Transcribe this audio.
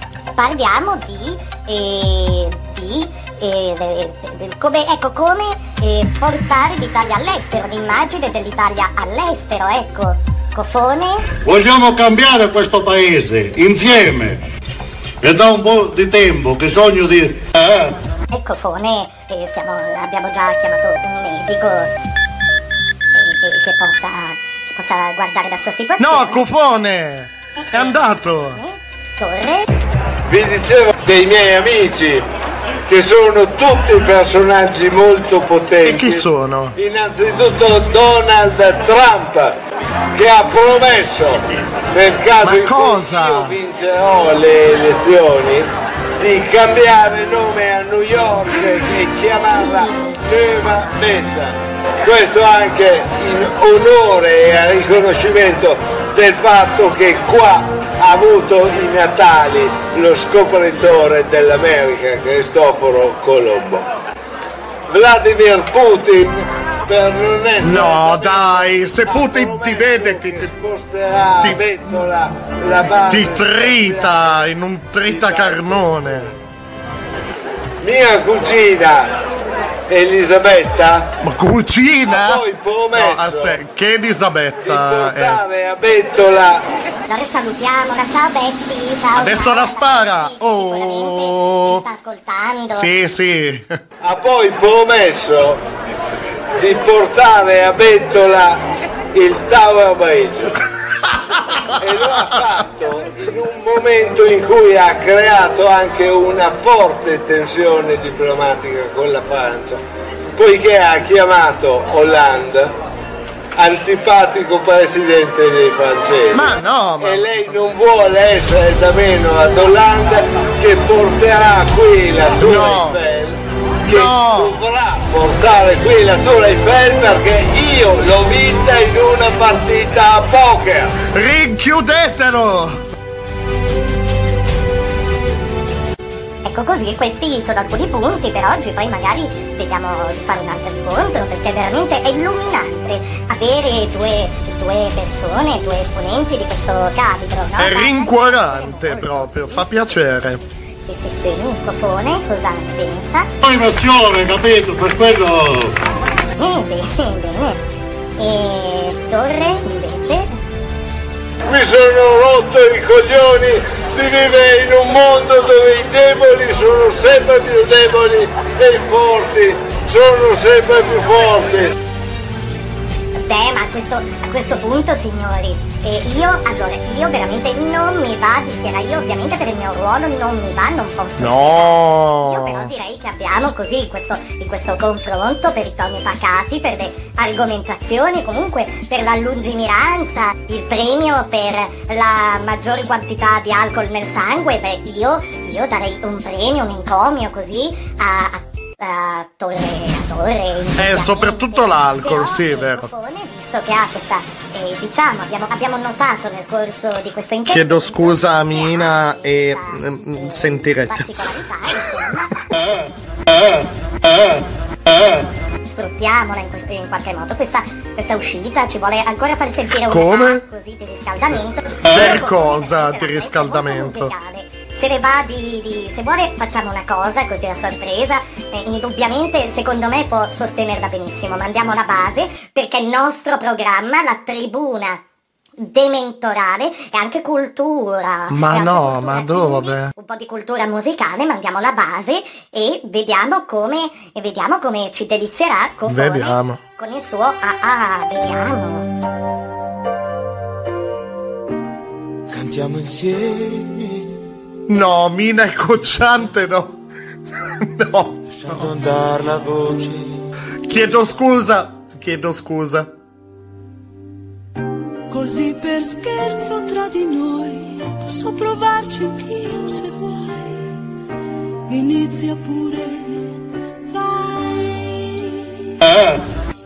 parliamo di. eh, di. eh, de- de- de- come, ecco, come eh, portare l'Italia all'estero, l'immagine dell'Italia all'estero, ecco. Cofone? Vogliamo cambiare questo paese, insieme. E da un po' di tempo che sogno di... Eh, E Cofone, eh, stiamo- abbiamo già chiamato un medico eh, che, che possa, che possa guardare la sua situazione. No, cofone! È andato! Torre? Vi dicevo dei miei amici che sono tutti personaggi molto potenti. E chi sono? Innanzitutto Donald Trump che ha promesso nel caso Ma in cosa? cui io vincerò le elezioni di cambiare nome a New York e chiamarla Nueva Meta. Questo anche in onore e a riconoscimento del fatto che qua ha avuto i natali lo scopritore dell'America, Cristoforo Colombo. Vladimir Putin per non essere No, dai, se Putin ti vede ti, ti, sposterà ti- mettola la base ti trita in un tritacarnone. mia cugina Elisabetta Ma cucina? ha poi promesso No, aspetta, che Elisabetta è? portare a Bettola Allora salutiamola, ciao Betty, ciao. Adesso la spara! Oh! Sta ascoltando. Sì, sì. ha poi promesso di portare a Bettola il Tower Bridge e lo ha fatto in un momento in cui ha creato anche una forte tensione diplomatica con la Francia, poiché ha chiamato Hollande antipatico presidente dei francesi. Ma no, ma... E lei non vuole essere da meno ad Hollande che porterà qui la Tour No. Eiffel, che No. dovrà portare qui la Tour Eiffel perché io l'ho vinta in una partita a poker. Rinchiudetelo! Ecco così, questi sono alcuni punti per oggi, poi magari vediamo di fare un altro incontro, perché veramente è illuminante avere due, due persone, due esponenti di questo calibro, no? È rincuorante proprio, fa piacere. Sì, sì, sì, Cofone, cosa ne pensa? emozione, capito? Per quello... Eh, bene, bene. E Torre, invece? Mi sono rotto i coglioni di vivere in un mondo dove i deboli sono sempre più deboli e i forti sono sempre più forti. Beh, ma a questo, a questo punto, signori, eh, io, allora, io veramente non mi va di schierare, io ovviamente per il mio ruolo non mi va, non posso Io però No! direi che abbiamo così in questo, in questo confronto per i toni pacati, per le argomentazioni, comunque per la lungimiranza, il premio per la maggior quantità di alcol nel sangue, beh io, io darei un premio, un encomio così a, a, a Torre, a Torre. Eh, soprattutto l'alcol, sì, è vero. Visto che ha questa, eh, diciamo, abbiamo, abbiamo notato nel corso di questo intervento Chiedo scusa a Mina e mm, sentirete. sfruttiamola in, questo- in qualche modo questa, questa uscita ci vuole ancora far sentire un Come? così di riscaldamento Per cosa di riscaldamento? musicale se ne va di, di- se vuole facciamo una cosa così a sorpresa eh, indubbiamente secondo me può sostenerla benissimo mandiamo la base perché il nostro programma la tribuna dementorale è anche cultura Ma no, cultura, ma dove? un po' di cultura musicale mandiamo la base e vediamo come e vediamo come ci delizierà Cofone Vediamo. con il suo ah ah vediamo Cantiamo insieme. No, Mina è cocciante, no. No. Lasciando andare la voce. Chiedo scusa. Chiedo scusa. Così per scherzo tra di noi posso provarci anch'io se vuoi. Inizia pure, vai.